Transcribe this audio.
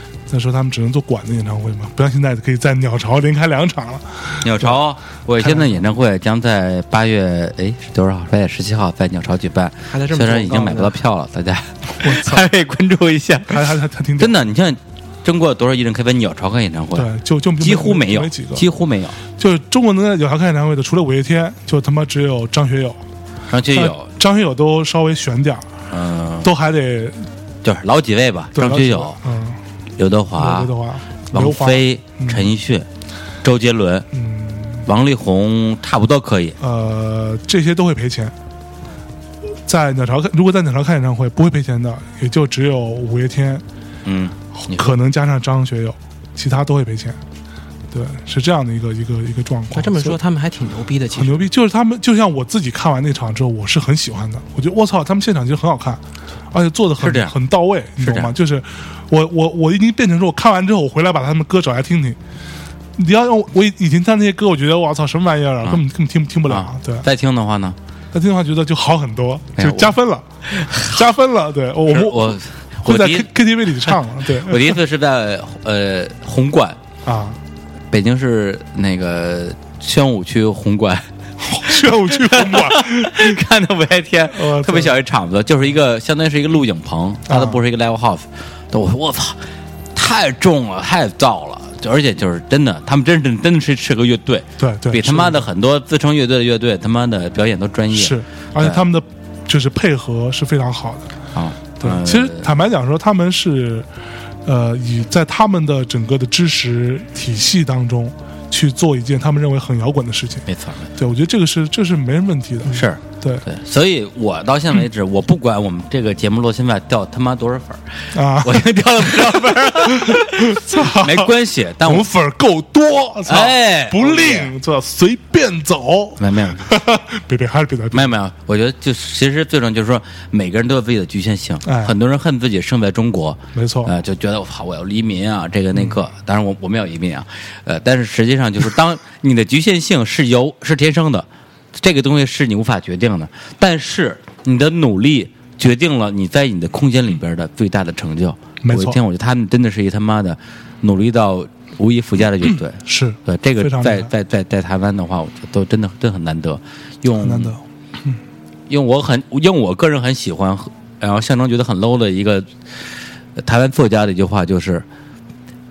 那时候他们只能做馆的演唱会嘛，不像现在可以在鸟巢连开两场了。鸟巢，我现在演唱会将在八月哎是多少号？八月十七号在鸟巢举办，还在这么虽然已做经买广不告到票呢了，大家 还可以关注一下。还还还还挺屌真的，你像中国有多少艺人可以在鸟巢开演唱会？对，就就几乎没没有，几个，几乎没有。就是中国能在有台看演唱会的，除了五月天，就他妈只有张学友。然后就 有呃，张学友都稍微悬点儿，嗯，都还得就是老几位吧，对张学友、嗯，刘德刘啊华、德华、王刘华，菲嗯、陈奕迅、周杰伦、嗯，王力宏，差不多可以。呃，这些都会赔钱。在鸟巢看，如果在鸟巢看演唱会不会赔钱的，也就只有五月天，嗯，你可能加上张学友，其他都会赔钱。对，是这样的一个一个一个状况。那这么所以说，他们还挺牛逼的，其很实牛逼，就是他们，就像我自己看完那场之后，我是很喜欢的。我觉得我操，他们现场其实很好看，而且做的很是这样很到位，你是懂这吗？样就是我我我已经变成说，我看完之后，我回来把他们歌找来听听。你要让我，我以以前看那些歌，我觉得我操什么玩意儿啊，啊根本根本听听不了啊。对，再听的话呢，那听的话觉得就好很多，哎就呀加 分了，加分了。对，我是们我会我在第 K 一 KTV 里唱 了。对我第一次是在呃红馆，啊， 北京市那个宣武区红馆炫舞去红 馆，看的五 月天我操，特别小一场子，就是一个相当于是一个录影棚，啊它都不是一个 live house。但我说我操，太重了，太燥了，就而且就是真的，他们真是真的是是个乐队，对对，比他妈是的很多自称乐队的乐队，他妈的表演都专业是，而且对他们的就是配合是非常好的。啊。对，呃其实坦白讲说，他们是呃以在他们的整个的知识体系当中去做一件他们认为很摇滚的事情。没错，没错对，我觉得这个是这是没人问题的。是。对对，所以我到现在为止，我不管我们这个节目录到现在掉他妈多少粉儿，啊，我已经掉了不少 粉儿了，没关系，但我我们粉儿够多，操哎不吝，这随便走，没没有别别还是别的，没有没有，我觉得就其实最重要就是说，每个人都有自己的局限性。哎很多人恨自己生在中国，没错嗯呃，就觉得我操，我要移民啊，这个那个。当然我我没有移民啊，呃，但是实际上就是当你的局限性是由是天生的，这个东西是你无法决定的，但是你的努力决定了你在你的空间里边的最大的成就。没错我一听我觉得他们真的是一他妈的努力到无以复加的乐队。嗯是对，这个非常在厉害在在在台湾的话，我觉得都真的真很难得。用难得，用我很用我个人很喜欢，然后象征觉得很 low 的一个呃台湾作家的一句话就是：